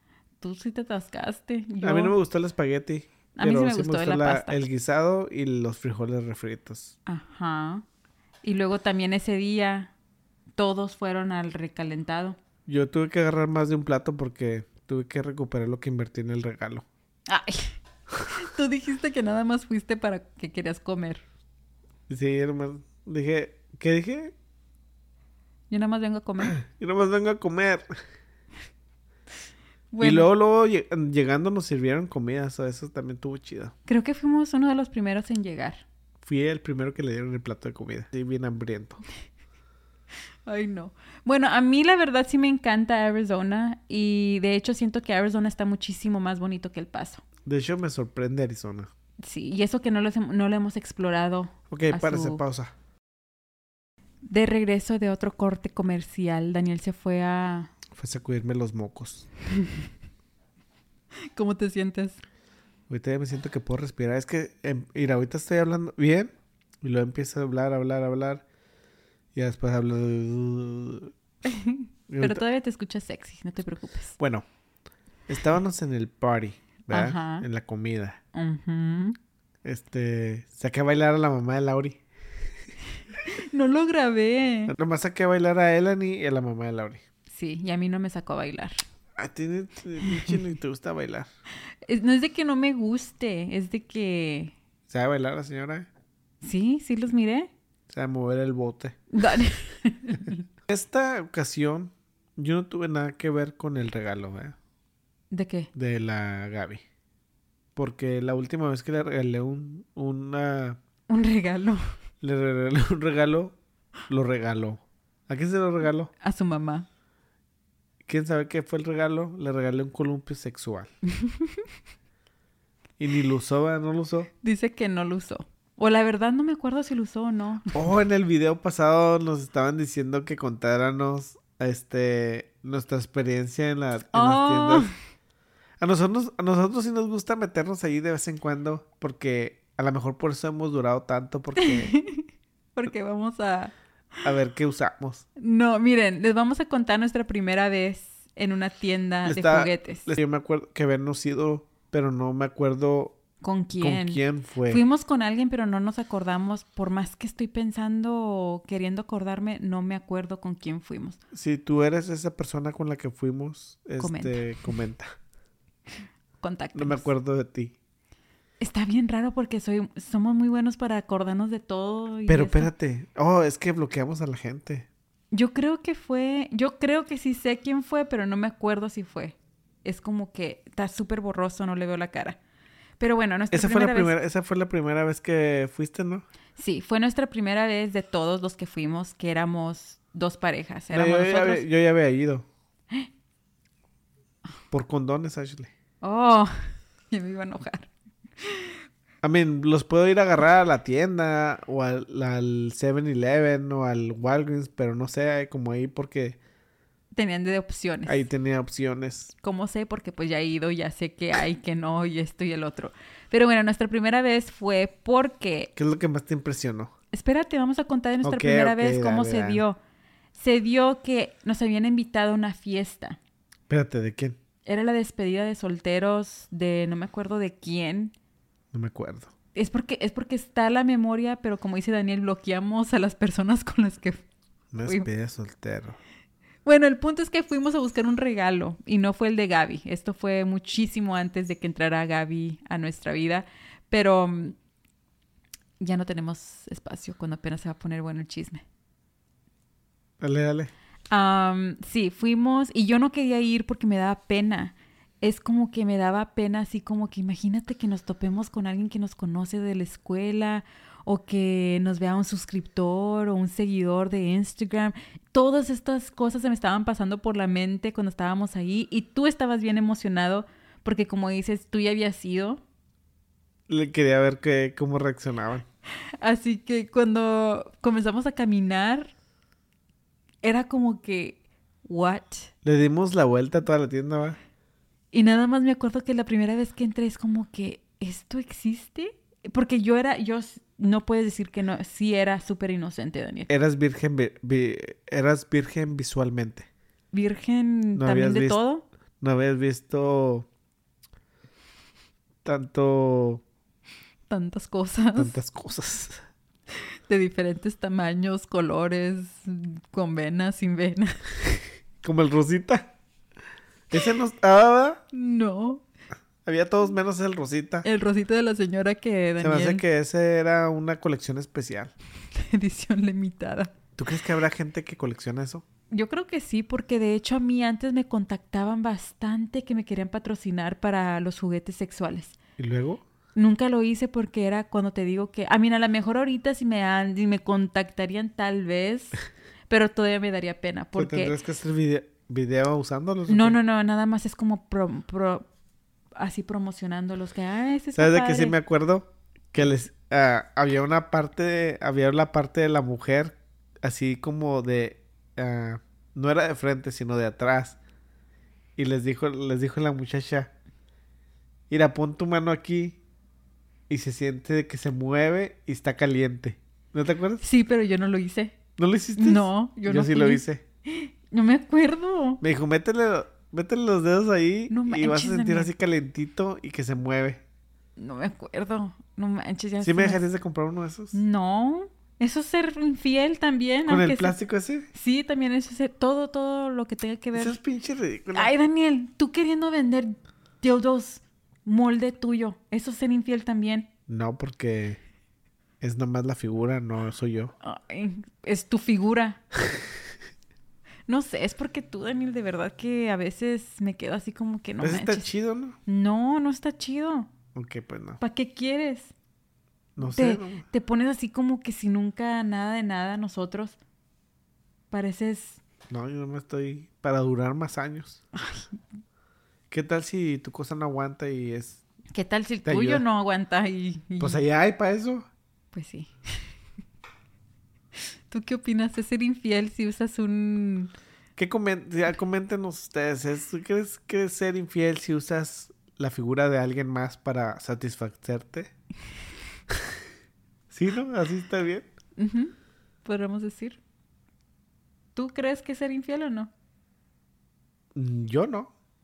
Tú sí te atascaste. A mí yo- no me gustó el espagueti. A mí sí pero me gustó la pasta. el guisado y los frijoles refritos. Ajá. Y luego también ese día todos fueron al recalentado. Yo tuve que agarrar más de un plato porque tuve que recuperar lo que invertí en el regalo. Ay. Tú dijiste que nada más fuiste para que querías comer. Sí, hermano. Dije, ¿qué dije? Yo nada más vengo a comer. Yo nomás vengo a comer. Bueno, Y luego, luego lleg- llegando nos sirvieron comida. so, eso también tuvo chido. creo que fuimos uno de los primeros en llegar. Fui el primero que le dieron el plato de comida. Sí, bien hambriento. Ay, no. Bueno, a mí la verdad sí me encanta Arizona y de hecho siento que Arizona está muchísimo más bonito que El Paso. De hecho, me sorprende Arizona. Sí, y eso que no lo, hem- no lo hemos explorado Ok, A párese, su- pausa. De regreso de otro corte comercial, Daniel se fue a... Fue a sacudirme los mocos. ¿Cómo te sientes? Ahorita ya me siento que puedo respirar. Es que, em, mira, ahorita estoy hablando bien y luego empiezo a hablar, hablar, hablar. Y después hablo. Y Pero ahorita- todavía te escuchas sexy, no te preocupes. Bueno, estábamos en el party, ¿verdad? Ajá. En la comida. Ujú. Este, saqué a bailar a la mamá de Lauri. No lo grabé. Nomás saqué a bailar a Elani y a la mamá de Lauri. Ah, Sí, y a mí no me sacó a bailar. A ti ni- ni chino ni te gusta bailar. Es- no es de que no me guste, es de que... ¿Sabe bailar la señora? Sí, sí los miré. ¿Sabe mover el bote? Dale. Esta ocasión, yo no tuve nada que ver con el regalo, ¿verdad? ¿De qué? de la Gaby. Porque la última vez que le regalé un, una, Un regalo le regalé un regalo, lo regaló. ¿A quién se lo regaló? a su mamá. ¿Quién sabe qué fue el regalo? Le regalé un columpio sexual. y ni lo usó, ¿verdad? no lo usó. Dice que no lo usó. O la verdad no me acuerdo si lo usó o no. Oh, en el video pasado nos estaban diciendo que contáramos este, nuestra experiencia en, la, en Oh. las tiendas. A nosotros, a nosotros sí nos gusta meternos ahí de vez en cuando porque a lo mejor por eso hemos durado tanto porque Porque vamos a... a ver qué usamos. No, miren, les vamos a contar nuestra primera vez en una tienda de Está- juguetes. Yo me acuerdo que habernos ido, pero no me acuerdo ¿Con quién? con quién fue. Fuimos con alguien, pero no nos acordamos. Por más que estoy pensando o queriendo acordarme, no me acuerdo con quién fuimos. Si tú eres esa persona con la que fuimos, este, comenta. Contacto. No me acuerdo de ti. Está bien raro porque soy, somos muy buenos para acordarnos de todo. y Pero eso. espérate. Oh, es que bloqueamos a la gente. Yo creo que fue, yo creo que sí sé quién fue, pero no me acuerdo si fue. Es como que está súper borroso, no le veo la cara. Pero bueno, nuestra Esa fue, la primera vez- primera, esa fue la primera vez que fuiste, ¿no? Sí, fue nuestra primera vez de todos los que fuimos, que éramos dos parejas. No, Éramos yo, ya, nosotros. había- yo ya había ido. Por condones, Ashley. Oh, ya me iba a enojar. I mean, los puedo ir a agarrar a la tienda o al, al 7-Eleven o al Walgreens, pero no sé, como ahí porque Tenían de opciones. ahí tenía opciones. ¿Cómo sé? Porque pues ya he ido, ya sé que hay, que no, y esto y el otro. Pero bueno, nuestra primera vez fue porque... ¿Qué es lo que más te impresionó? Espérate, vamos a contar de nuestra Ok, primera ok, vez cómo dale, se dale. dio. Se dio que nos habían invitado a una fiesta. Espérate, ¿de quién? Era la despedida de solteros de no me acuerdo de quién. No me acuerdo. Es porque, es porque está la memoria, pero como dice Daniel, bloqueamos a las personas con las que... Una Uy. despedida soltero. Bueno, el punto es que fuimos a buscar un regalo y no fue el de Gaby. Esto fue muchísimo antes de que entrara Gaby a nuestra vida, pero mm, ya no tenemos espacio cuando apenas se va a poner bueno el chisme. Dale, dale. Am, sí, fuimos y yo no quería ir porque me daba pena. Es como que me daba pena, así como que imagínate que nos topemos con alguien que nos conoce de la escuela o que nos vea un suscriptor o un seguidor de Instagram. Todas estas cosas se me estaban pasando por la mente cuando estábamos ahí y tú estabas bien emocionado porque como dices, tú ya habías ido Le quería ver que, cómo reaccionaban. Así que cuando comenzamos a caminar, era como que, ¿what? Le dimos la vuelta a toda la tienda, va. Y nada más me acuerdo que la primera vez que entré es como que, ¿esto existe? Porque yo era, yo s- no puedes decir que no, sí era súper inocente, Daniel. Eras virgen, vi- vi- eras virgen visualmente. Virgen No también habías de visto- todo. No habías visto tanto Tantas cosas tantas cosas. de diferentes tamaños, colores, con venas, sin venas. Como el Rosita. Ese no estaba. No. Había todos menos el Rosita. El rosito de la señora que Se me hace Daniel, que ese era una colección especial. edición limitada. ¿Tú crees que habrá gente que colecciona eso? Yo creo que sí, porque de hecho a mí antes me contactaban bastante que me querían patrocinar para los juguetes sexuales. Y luego, Nunca lo hice porque era cuando te digo que, ah, a mí a lo mejor ahorita si me, dan- si me contactarían tal vez, pero todavía me daría pena ¿Por porque... tendrías que hacer vide- video usándolos? o No, qué? no, no, nada más es como pro- pro- así promocionándolos que, ah, ese está ¿Sabes de qué sí padre". me acuerdo? Que les ah, había una parte, había la parte de la mujer así como de ah, no era de frente, sino de atrás. Y les dijo les dijo la muchacha, "Mira, pon tu mano aquí." Y se siente que se mueve y está caliente. ¿No te acuerdas? Sí, pero yo no lo hice. ¿No lo hiciste? No, yo, yo, no sí lo fui. hice. No me acuerdo. Me dijo, "Métele métele los dedos ahí No y vas a manches, sentir Daniel. así calentito y que se mueve." No me acuerdo. No manches, ya ¿Sí me se dejarías de comprar uno de esos? No, eso es ser infiel también. Con aunque el sea- plástico ese. Sí, también eso es ser- todo, todo lo que tenga que ver. Eso es pinche ridículo. Ay, Daniel, tú queriendo vender dildos molde tuyo, eso es ser infiel también. No, porque es nomás la figura, no soy yo. Ay, es tu figura. No sé, es porque tú, Daniel, de verdad que a veces me quedo así como que no Eso Pues está manches. chido, ¿no? No, no está chido. Ok, pues no. ¿Para qué quieres? No te, sé. ¿no? te pones así como que si nunca nada de nada nosotros. Pareces No, yo me estoy para durar más años. ¿Qué tal si tu cosa no aguanta y es... ¿Qué tal si el Te tuyo ayuda. no aguanta y, y- Pues allá hay para eso. pues sí. ¿Tú qué opinas? ¿Es ser infiel si usas un ¿Qué comen- ya, coméntenos ustedes? ¿Es, tú ¿Crees que es ser infiel si usas la figura de alguien más para satisfacerte? ¿Sí, no? ¿Así está bien? Ujú, podríamos decir? ¿Tú crees que es ser infiel o no? Mm, Yo no.